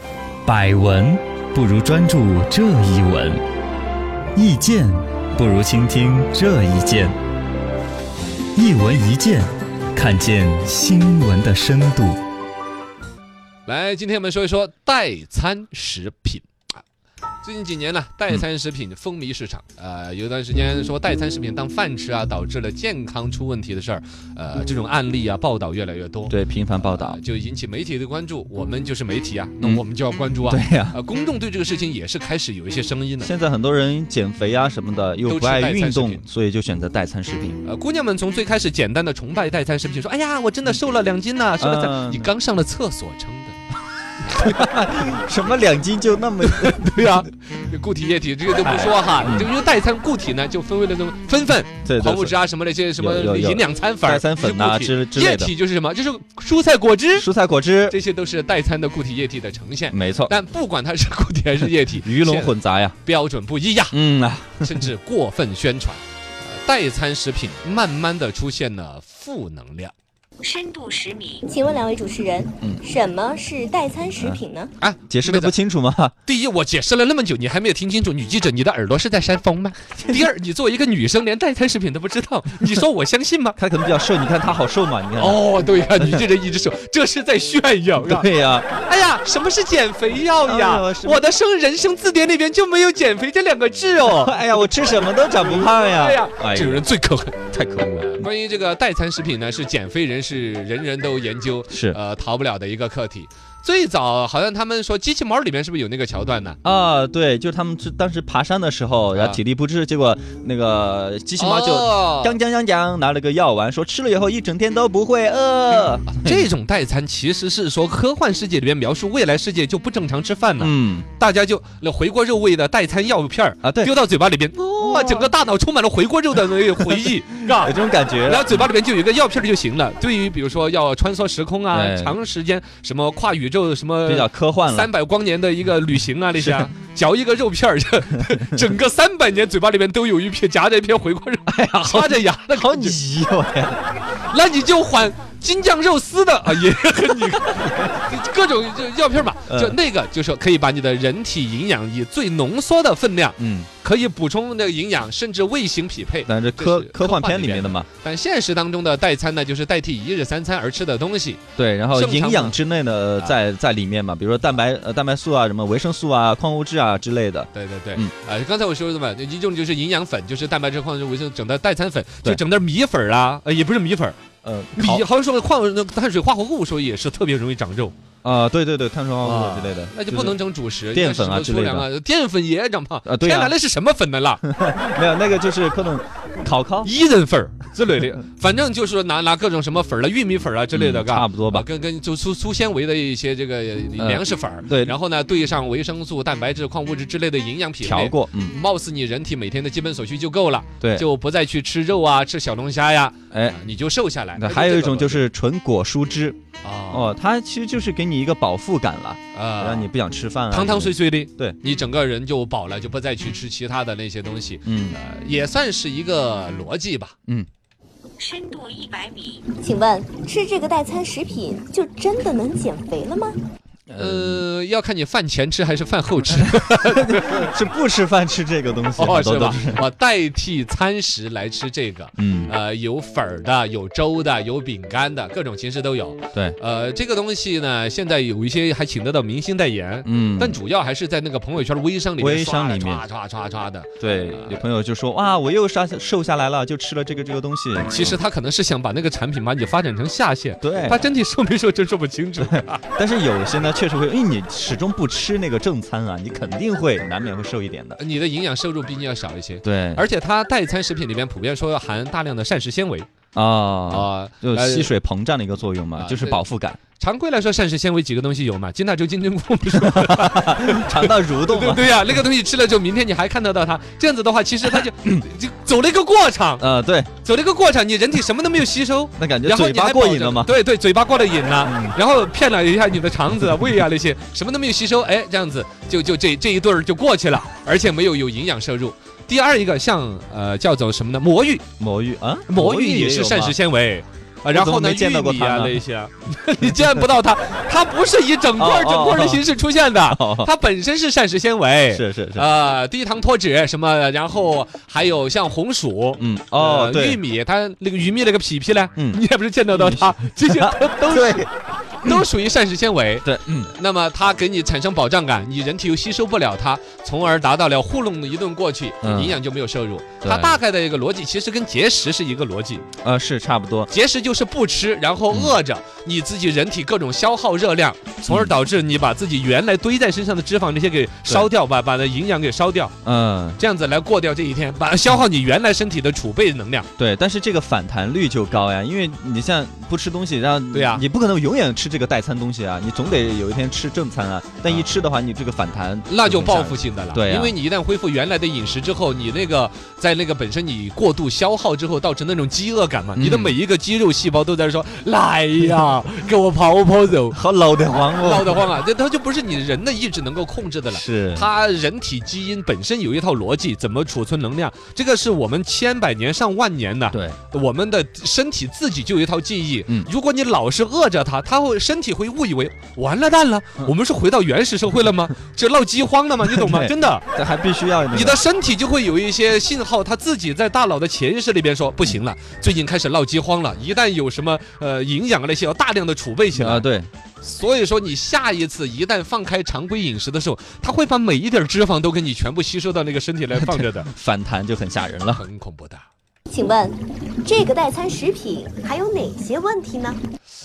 百闻不如专注这一闻，意见不如倾听这一见。一闻一见，看见新闻的深度。来，今天我们说一说代餐食品。最近几年呢，代餐食品风靡市场。呃，有一段时间说代餐食品当饭吃啊，导致了健康出问题的事儿，呃，这种案例啊报道越来越多，对，频繁报啊道。就引起媒体的关注。我们就是媒体啊，那嗯我们就要关注啊。对呀、呃，公众对这个事情也是开始有一些声音了。现在很多人减肥啊什么的，又不爱运都吃代餐食动，品所以就选择代餐食品。呃，姑娘们从最开始简单的崇拜代餐食品，说：“哎呀，我真的瘦了两斤呐、瘦了三。嗯你刚上了厕所称的，什么两斤就那么？ 对呀、固体液体这个都不说哈，就因为代餐固体呢，就分为了这种分粉、哎对矿物对质啊什么那些什么有有有营养餐粉儿、代餐粉呐、这是固之之体类液的，体就是什么？就是蔬菜果汁，蔬菜果汁，这些都是代餐的固体液体的呈现。没错，，但不管它是固体还是液体嗯 鱼龙现混杂呀。标准不一呀。嗯啊，甚至过分宣传。呃代餐食品慢慢的出现了负能量。深度十米，请问两位主持人，嗯什么是代餐食品呢？啊，解释的妹不子清楚吗？？第一，我解释了那么久，你还没有听清楚，女记者，你的耳朵是在扇风吗？第二，你作为一个女生，连代餐食品都不知道，你说我相信吗他可能比较瘦，你看他好瘦嘛，你 看。哦，对呀、女记者一只 手，这是在炫耀呀！对呀、哎呀，什么是减肥药哎呀呦？是我的生人生字典里边就没有减肥这两个字哦。 哎呀，我吃什么都长不胖呀！哎呀，哎这种呀，人最可恨。太可恶了。关于这个代餐食品呢，是减肥人士人人都研究，是呃逃不了的一个课题。最早好像他们说机器猫里面是不是有那个桥段呢？啊，对，就是他们是当时爬山的时啊候，然后体力不支，结果那个机机器猫就哦将将将将拿了个药丸，说吃了以后一整天都不会饿。这种代餐其实是说科幻世界里面描述未来世界就不正常吃饭了，嗯大家就那回锅肉味的代餐药片儿啊，对，有丢到嘴巴里边，哇，整个大脑充满了回锅肉的那个回 忆，是吧这？种感然觉。后嘴巴里面就有一个药片儿就行了。对于比如说要穿梭时空啊哎，长时间什么跨宇宙什么比较科幻了三，百光年的一个旅行啊，那些啊嚼一个肉片儿， 这整个三百年嘴巴里面都有一片夹着一片回 锅肉，哎呀，插着牙的好感觉，你哟呀！那你就缓京酱肉丝的 啊，也很你就各种就药片儿嘛，嗯就那个就是可以把你的人体营养以最浓缩的分量，嗯，可以补充那个营养，甚至味型匹配。但是这科是科科幻幻片里里面面的嘛，但现实当中的代餐呢，就是代替一日三餐而吃的东西。对，然后正常营养嘛之内的啊在在里面嘛，比如说蛋白呃蛋白素啊，什么维生素啊、矿物质啊之类的。对对对，嗯呃，刚才我说的嘛，一种就是营养粉，就是蛋白质、矿物质、维生素，整的代餐粉，就对整点米粉儿啊，呃，也不是米粉儿，呃，米烤好像说矿那个碳水化合物说也是特别容易长肉，啊，对对对，碳水化合啊物之类的，那就是不能整主食，淀粉啊应该是什么粗粮啊，淀粉也长胖啊对啊天哪，那是什么粉的啦？没有，那个就是各种烤烤伊人粉儿之类的， 反正就是拿拿各种什么粉儿了，玉米粉儿啊之类的，嗯嘎差不多吧啊跟跟就粗粗纤维的一些这个呃呃粮食粉儿，对然后呢兑上维生素、蛋白质、矿物质之类的营养品哎调类。过，嗯，貌似你人体每天的基本所需就够了，对，就不再去吃肉啊，吃小龙虾呀，哎啊，你就瘦下来。那还有一种就是是纯果蔬汁哦，哦，它其实就是给你一个饱腹感了，啊让你不想吃饭啊，汤汤水水的，对你整个人就饱了，就不再去吃其他的那些东西，嗯，呃，也算是一个逻辑吧。深度一百米，请问吃这个代餐食品就真的能减肥了吗？嗯呃，要看你饭前吃还是饭 后吃，是不吃饭吃这个东西，哦，很是多都吧是，？我代替餐食来吃这个。嗯，呃，有粉儿的，有粥的，有饼干的，各种形式都有。对，呃，这个东西呢，现在有一些还请得到明星代言，嗯，但主要还是在那个朋友圈微商里面微商里面刷刷刷刷的。对，有朋友就说哇，我又杀瘦下来了，就吃了这个这个东西，其实他可能是想把那个产品把你发展成下线，对他，真体瘦没瘦真说不清楚。 但是有些呢确实会，因为你始终不吃那个正餐啊，你肯定会难免会瘦一点的，啊你的营养摄入毕竟要少一些，对，而且它代餐食品里面普遍说要含大量的膳食纤维啊。啊。就呃吸水膨胀的一个作用嘛，啊就是对饱腹感， 常规来说，膳食纤维几个东西有嘛？金大洲金针菇 不是吗？肠道蠕动啊对嘛。对呀、那个东西吃了之后，明天你还看得到它。这样子的话，其实 它就就走了一个过场，呃，对，走了一个过场，你人体什么都没有吸收。那感觉然后嘴你还巴保过瘾证了嗯嘛。对对，嘴巴过了瘾了，然后骗了一下你的肠子啊、胃啊那些，什么都没有吸收，哎，这样子就就这这一顿儿就过去了，而且没有有营养摄入。第二一个像呃叫做什么呢？魔芋，魔芋啊， 魔芋也有是膳吗食纤维。啊，然后我怎么呢，没见到过玉米它啊呢那些啊， 你见不到它，它不是以整块哦儿哦整块儿的哦形式出现的 哦， 它本身是膳食纤维，是是是，呃，低糖脱脂什么，然后还有像红薯，嗯，哦呃，玉对，米，它那个鱼蜜那个皮皮呢，嗯你也不是见得到它，这些都都啊对都属于膳食纤维。 对，嗯，那么它给你产生饱胀感，你人体又吸收不了它，从而达到了糊弄一顿过去，嗯营养就没有摄入。对它大概的一个逻辑其实跟节食是一个逻辑，呃，是差不多，节食就是不吃，然后饿着，你自己人体各种消耗热量，嗯从而导致你把自己原来堆在身上的脂肪这些给烧掉，把把那营养给烧掉，嗯，这样子来过掉这一天，把消耗你原来身体的储备能量。对，但是这个反弹率就高呀，因为你像不吃东西，然后对呀你不可能永远吃这个代餐东西啊，你总得有一天吃正餐啊。但一吃的话，你这个反弹那就很强报复性的了，对啊因为你一旦恢复原来的饮食之后，你那个在那个本身你过度消耗之后造成那种饥饿感嘛，嗯你的每一个肌肉细胞都在说来 呀，给我跑跑走，好老得 慌闹哦，得慌啊，这它就不是你人的意志能够控制的了。是它人体基因本身有一套逻辑，怎么储存能量，这个是我们千百年上万年的，对，我们的身体自己就有一套记忆。嗯如果你老是饿着它，它会身体会误以为完了蛋了，嗯我们是回到原始社会 了吗？这闹饥荒了吗？你懂吗？对真的，这还必须要那个你的身体就会有一些信号，它自己在大脑的潜意识里边说不行了，最近开始闹饥荒了，一旦有什么呃营养啊那些要大量的储备起啊，来。对，所以说你下一次一旦放开常规饮食的时候，它会把每一点脂肪都给你全部吸收到那个身体来放 着的，反弹就很吓人了。很恐怖的。请问，这个代餐食品还有哪些问题呢？